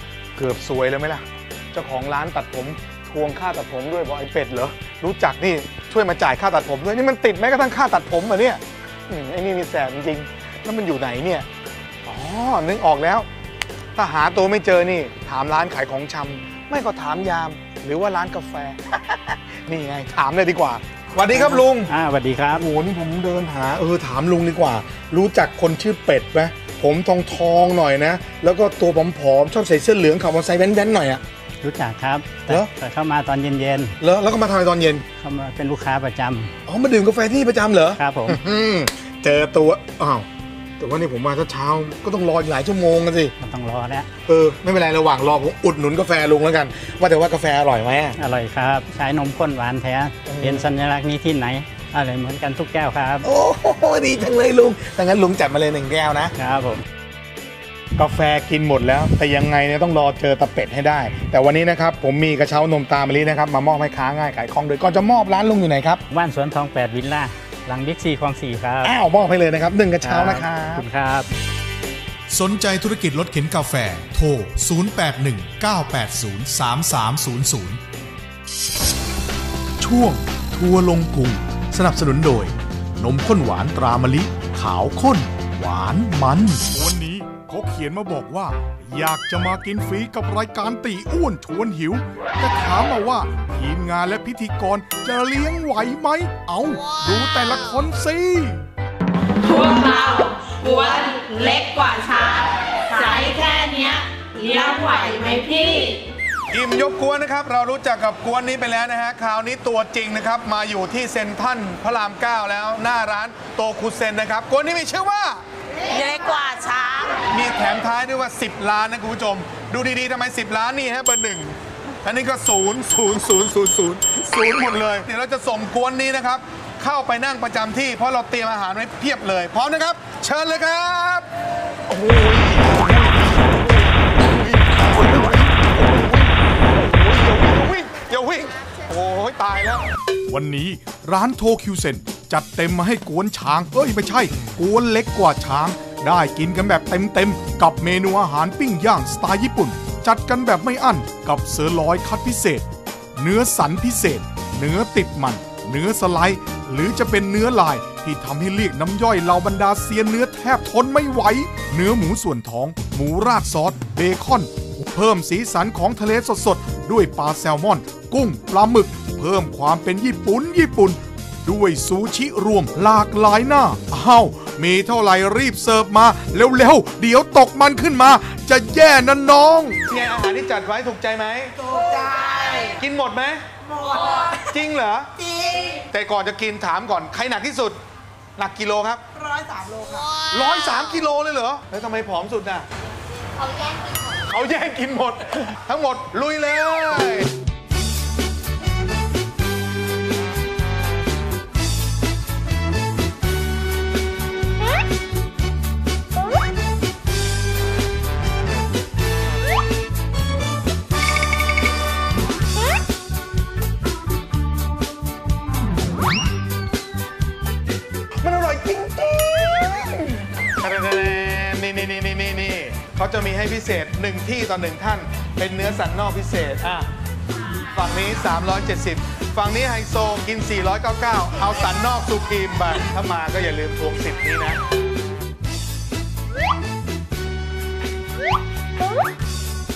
เกือบซวยแล้วไหมล่ะ เจ้าของร้านตัดผมทวงค่าตัดผมด้วยบอกไอ้เป็ดเหรอ รู้จักนี่ช่วยมาจ่ายค่าตัดผมด้วยนี่มันติดแม้กระทั่งค่าตัดผมเหรอเนี่ยอืมไอ้นี่มีแสบจริงๆแล้วมันอยู่ไหนเนี่ย อ๋อ นึกออกแล้ว ถ้าหาตัวไม่เจอนี่ ถามร้านขายของชำไม่ก็ถามยาม หรือว่าร้านกาแฟ นี่ไง ถามเลยดีกว่าสวัสดีครับลุง อ่าสวัสดีครับ โอ้โหนี่ผมเดินหา เออ ถามลุงดีกว่า รู้จักคนชื่อเป็ดไหม ผมทองทองๆหน่อยนะ แล้วก็ตัวผอมๆชอบใส่เสื้อเหลืองขับมอเตอร์ไซค์แว้นๆหน่อยอะ รู้จักครับแต่เหรอ แต่เข้ามาตอนเย็นแล้วแล้วก็มาทำอะไรตอนเย็นๆ เข้ามาเป็นลูกค้าประจำอ๋อมาดื่มกาแฟที่นี่ประจำเหรอครับผม อืมเจอตัวอ้าวแต่ว่านี่ผมมาเช้าๆก็ต้องรออีกหลายชั่วโมงกันสิมันต้องรอแล้ว เออไม่เป็นไรระหว่างรอผมอุดหนุนกาแฟลุงแล้วกัน ว่าแต่ว่ากาแฟอร่อยไหมอะ อร่อยครับ ใช้นมข้นหวานแท้ อืม เป็นสัญลักษณ์นี้ที่ไหน อร่อยเหมือนกันทุกแก้วครับ โอ้โหดีจังเลยลุงดังนั้นลุงจัดมาเลยหนึ่งแก้วนะครับผม กาแฟกินหมดแล้ว แต่ยังไงเนี่ยต้องรอเจอตะเป็ดให้ได้ แต่วันนี้นะครับผมมีกระเช้านมตามมะลินะครับมามอบให้ค้าง่ายขายคล่องโดยก่อนจะมอบร้านลุงอยู่ไหนครับบ้านสวนทอง8วิลล่าหลังบิ๊กซีคลองสี่ครับอ้าวมอบให้เลยนะครับหนึ่งกระเช้านะครัขอบบคุณครับ สนใจธุรกิจรถเข็นกาแฟโทร 0819803300 ช่วงทัวร์ลงพุง สนับสนุนโดย นมข้นหวานตรามะลิ ขาวข้น หวานมัน วันนี้เขาเขียนมาบอกว่า อยากจะมากินฟรีกับรายการตีอ้วนชวนหิวแต่ถามมาว่า ทีมงานและพิธีกรจะเลี้ยงไหวไหม เอาดูแต่ละคนสิพวกเรากวนเล็กกว่าช้างไซส์แค่เนี้ย เลี้ยงไหวไหมพี่ อิ่มยกกวนนะครับ เรารู้จักกับกวนนี้ไปแล้วนะฮะ คราวนี้ตัวจริงนะครับ มาอยู่ที่เซ็นทรัลพระราม 9 แล้ว หน้าร้านโตคุเซนนะครับ กวนนี้มีชื่อว่า เล็กกว่าช้าง มีแถมท้ายด้วยว่า 10 ล้านนะคุณผู้ชม ดูดีๆทำไม 10 ล้านนี่ฮะเบอร์หนึ่งอันนี้ก็ศูนย์ศูนย์ศูนย์ศูนย์ศูนย์ศูนย์หมดเลย เดี๋ยวเราจะส่งกวนนี้นะครับ เข้าไปนั่งประจำที่ เพราะเราเตรียมอาหารไว้เพียบเลย พร้อมนะครับ เชิญเลยครับ โอ้โห วันนี้ร้านโทคิวเซนจัดเต็มมาให้กวนช้าง เอ้ยไม่ใช่ กวนเล็กกว่าช้าง ได้กินกันแบบเต็มๆ กับเมนูอาหารปิ้งย่างสไตล์ญี่ปุ่น จัดกันแบบไม่อั้นกับเซอร์ลอยคัดพิเศษ เนื้อสันพิเศษ เนื้อติดมัน เนื้อสไลด์ หรือจะเป็นเนื้อลายที่ทำให้เรียกน้ำย่อยเหล่าบรรดาเซียนเนื้อแทบทนไม่ไหว เนื้อหมูส่วนท้อง หมูราดซอส เบคอน เพิ่มสีสันของทะเลสดๆ ด้วยปลาแซลมอน กุ้งปลาหมึก เพิ่มความเป็นญี่ปุ่นญี่ปุ่น ด้วยซูชิรวมหลากหลายหน้าอ้าวมีเท่าไหร่รีบเสิร์ฟมาเร็วๆเดี๋ยวตกมันขึ้นมา จะแย่นะน้องไงอาหารที่จัดไว้ถูกใจไหมถูกใจ กินหมดไหมหมด จริงเหรอ จริง แต่ก่อนจะกินถามก่อนใครหนักที่สุด หนักกิโลครับร้อยสามโลครับร้อยสามกิโลเลยเหรอ แล้วทำไมผอมสุดน่ะเขาแย่งกินหมด ทั้งหมดลุยเลย นี่นี่นี่นี่นี่นี่เขาจะมีให้พิเศษหนึ่งที่ต่อหนึ่งท่าน เป็นเนื้อสันนอกพิเศษอะฝั่งนี้ 370 ฝั่งนี้ไฮโซกิน 499 เอาสันนอกสุพรีมไปถ้ามาก็อย่าลืมทวงสิทธิ์นี้นะ